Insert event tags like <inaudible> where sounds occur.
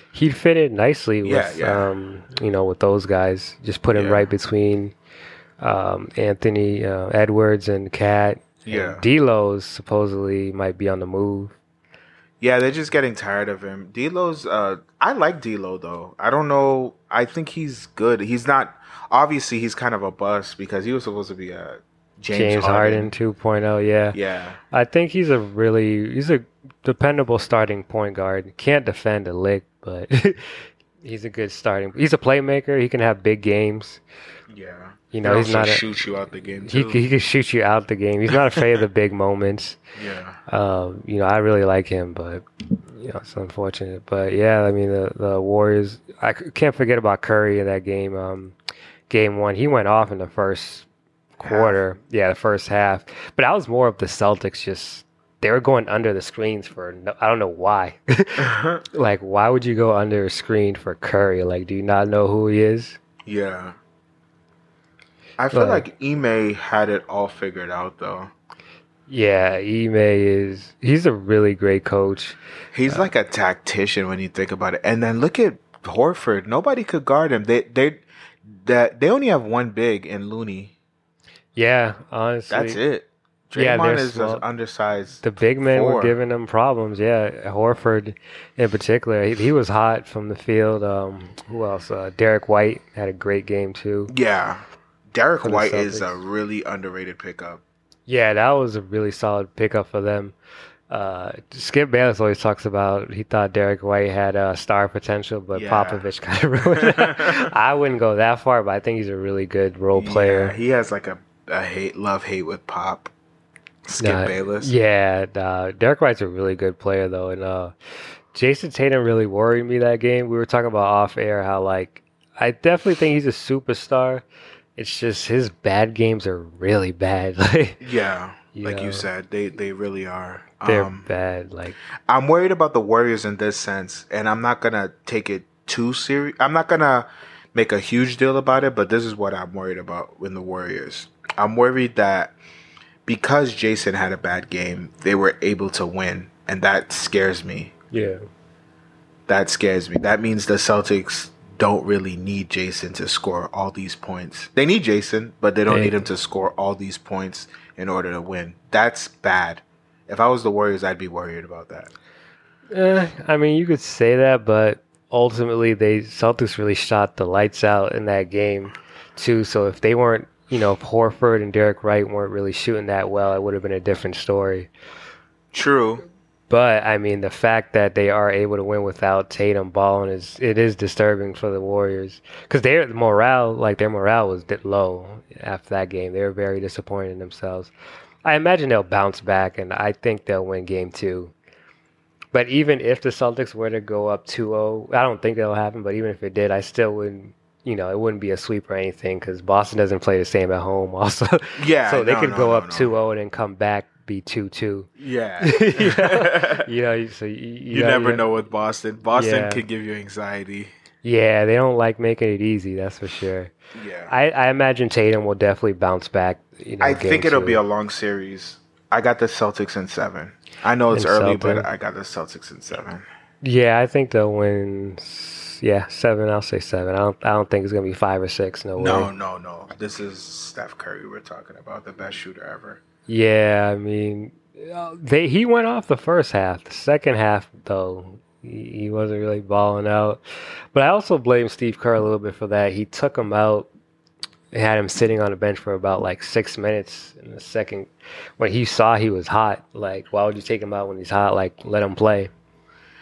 He'd fit in nicely with, Yeah, yeah. Um, you know, with those guys. Just put him Yeah. right between um, Anthony uh, Edwards and Cat. Yeah. D'Lo's supposedly might be on the move. Yeah, they're just getting tired of him. D'Lo's. Uh, I like D'Lo though. I don't know. I think he's good. He's not. Obviously, he's kind of a bust because he was supposed to be a James, James, Harden. Harden. 2.0, yeah. Yeah, I think he's a really he's a dependable starting point guard. Can't defend a lick, but <laughs> he's a good starting. He's a playmaker. He can have big games. yeah. You know, he's not a, shoot you out the game he too. he can shoot you out the game. He's not afraid of the big moments. yeah, <laughs> Um, you know, I really like him, but you know, it's unfortunate. But yeah, I mean, the the Warriors. I c- can't forget about Curry in that game. Um, game one, he went off in the first quarter. Yeah, the first half. But I was more of the Celtics. Just they were going under the screens for no, I don't know why. <laughs> like, why would you go under a screen for Curry? Like, do you not know who he is? yeah. I feel Like- like Ime had it all figured out though. Yeah, Ime is. He's a really great coach. He's like a tactician when you think about it. And then look at Horford. Nobody could guard him. They they that they only have one big in Looney. Yeah, honestly, That's it. Yeah, Draymond they're is small. an undersized. The big men were Four. giving them problems. Yeah, Horford in particular, he, he was hot from the field. Um, who else? Uh, Derek White had a great game too. yeah, Derek For the White is Celtics. a really underrated pickup. Yeah, that was a really solid pickup for them. Uh, Skip Bayless always talks about he thought Derek White had uh, star potential, but Yeah. Popovich <laughs> kind of ruined it. <laughs> I wouldn't go that far, but I think he's a really good role Yeah, player. he has like a, a hate love hate with Pop. Skip Nah, Bayless. Yeah, nah, Derek White's a really good player though, and uh, Jason Tatum really worried me that game. We were talking about off air how like I definitely think he's a superstar. It's just his bad games are really bad. <laughs> Like Yeah, like know, you said, they they really are. they're Um, bad. Like I'm worried about the Warriors in this sense, and I'm not gonna take it too serious. I'm not gonna make a huge deal about it, but this is what I'm worried about with the Warriors. I'm worried that because Jason had a bad game, they were able to win, and that scares me. yeah, That scares me. That means the Celtics don't really need Jason to score all these points. They need Jason, but they don't They- need him to score all these points in order to win. That's bad. If I was the Warriors, I'd be worried about that. Eh, I mean you could say that, but ultimately they Celtics really shot the lights out in that game too. So if they weren't, you know, if Horford and Derek Wright weren't really shooting that well, it would have been a different story. True. But I mean, the fact that they are able to win without Tatum balling is it is disturbing for the Warriors because their morale, like their morale, was di- low after that game. They were very disappointed in themselves. I imagine they'll bounce back, and I think they'll win Game Two. But even if the Celtics were to go up 2-0, I don't think that'll happen. But even if it did, I still wouldn't. You know, it wouldn't be a sweep or anything because Boston doesn't play the same at home. <laughs> Also, Yeah. so they no, could no, go no, up uh, no. 2-0 and then come back be two two. <laughs> Yeah. You <laughs> you You know, so you, you, gotta- never know with Boston. Boston Yeah. can give you anxiety. Yeah, they don't like making it easy. That's for sure. Yeah. I, I imagine Tatum will definitely bounce back. You know, I game think it'll two. be a long series. I got the Celtics in seven. I know it's In early, seven. but I got the Celtics in seven. yeah. I think they'll win. s- Yeah, seven. I'll say seven. I don't. I don't think it's gonna be five or six. No, No, way. no, no. This is Steph Curry we're talking about, the best shooter ever. Yeah, I mean, uh, they he went off the first half. The second half though, he, he wasn't really balling out. But I also blame Steve Kerr a little bit for that. He took him out. and Had him sitting on the bench for about like six minutes in the second when he saw he was hot. Like, why would you take him out when he's hot? Like, let him play.